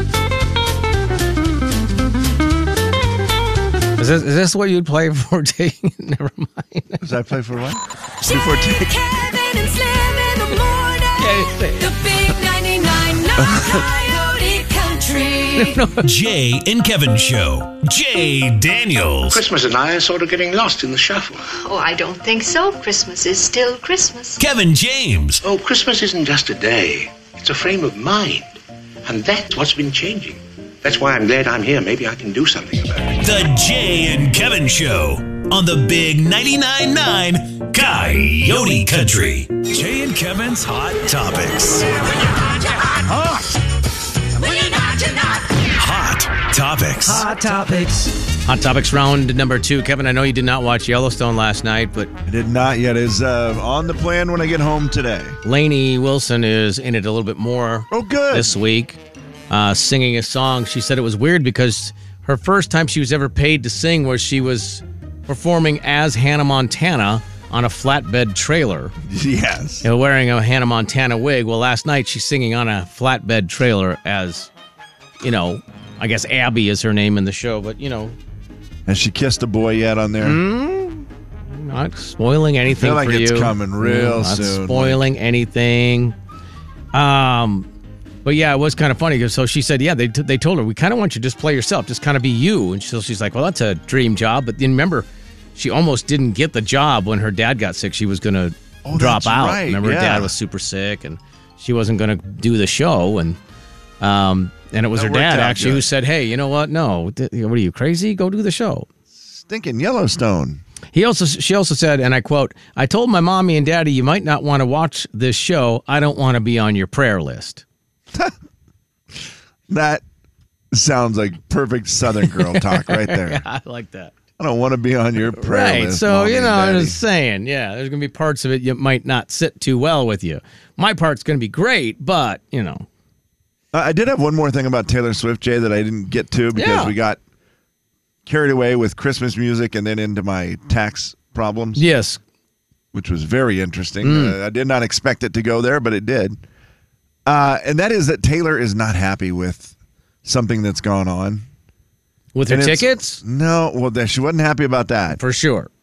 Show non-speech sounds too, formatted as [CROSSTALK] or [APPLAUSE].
Is this, is this what you'd play for [LAUGHS] taking? Never mind. Does that play for what? Before take. Kevin and Slim in the morning. Yeah, say it. The big 99.9 Coyote Country. Jay and Kevin Show. Jay Daniels. Christmas and I are sort of getting lost in the shuffle. Oh, I don't think so. Christmas is still Christmas. Kevin James. Oh, Christmas isn't just a day, it's a frame of mind. And that's what's been changing. That's why I'm glad I'm here. Maybe I can do something about it. The Jay and Kevin Show on the Big 99.9 9 Coyote Country. Jay and Kevin's Hot Topics. Hot Topics. Hot topics round number two. Kevin, I know you did not watch Yellowstone last night, but I did not yet. Is uh, on the plan when I get home today. Lainey Wilson is in it a little bit more Oh, good. this week, uh, singing a song. She said it was weird because her first time she was ever paid to sing was she was performing as Hannah Montana on a flatbed trailer, yes. you know, wearing a Hannah Montana wig. Well, last night she's singing on a flatbed trailer as, you know, I guess Abby is her name in the show, but you know, Has she kissed a boy yet on there? Hmm? not spoiling anything like for it's you. Mm, coming real not soon. Spoiling anything. Um, but yeah, it was kind of funny. 'cause So she said, yeah, they, t- they told her we kind of want you to just play yourself, just kind of be you. And so she's like, well, that's a dream job. But then remember, she almost didn't get the job when her dad got sick. She was gonna Oh, drop that's out. right, Remember, her yeah. dad was super sick, and she wasn't gonna do the show. And um, and it was That her worked dad out actually who good. said, hey, you know what? No, th- what are you crazy? Go do the show. Stinking Yellowstone. He also she also said, and I quote, "I told my mommy and daddy you might not want to watch this show. I don't want to be on your prayer list." [LAUGHS] That sounds like perfect Southern girl talk [LAUGHS] right there. I like that. I don't want to be on your prayer Right. list, So, Mommy you and know, I'm Daddy. just saying, yeah, there's going to be parts of it you might not sit too well with you. My part's going to be great, but, you know, Uh, I I did have one more thing about Taylor Swift, Jay, that I didn't get to because Yeah. we got carried away with Christmas music and then into my tax problems, yes. which was very interesting. Uh, I did not expect it to go there, but it did. Uh, and that is that Taylor is not happy with something that's gone on. With her And it's- tickets? No, well, that- she wasn't happy about that. For sure.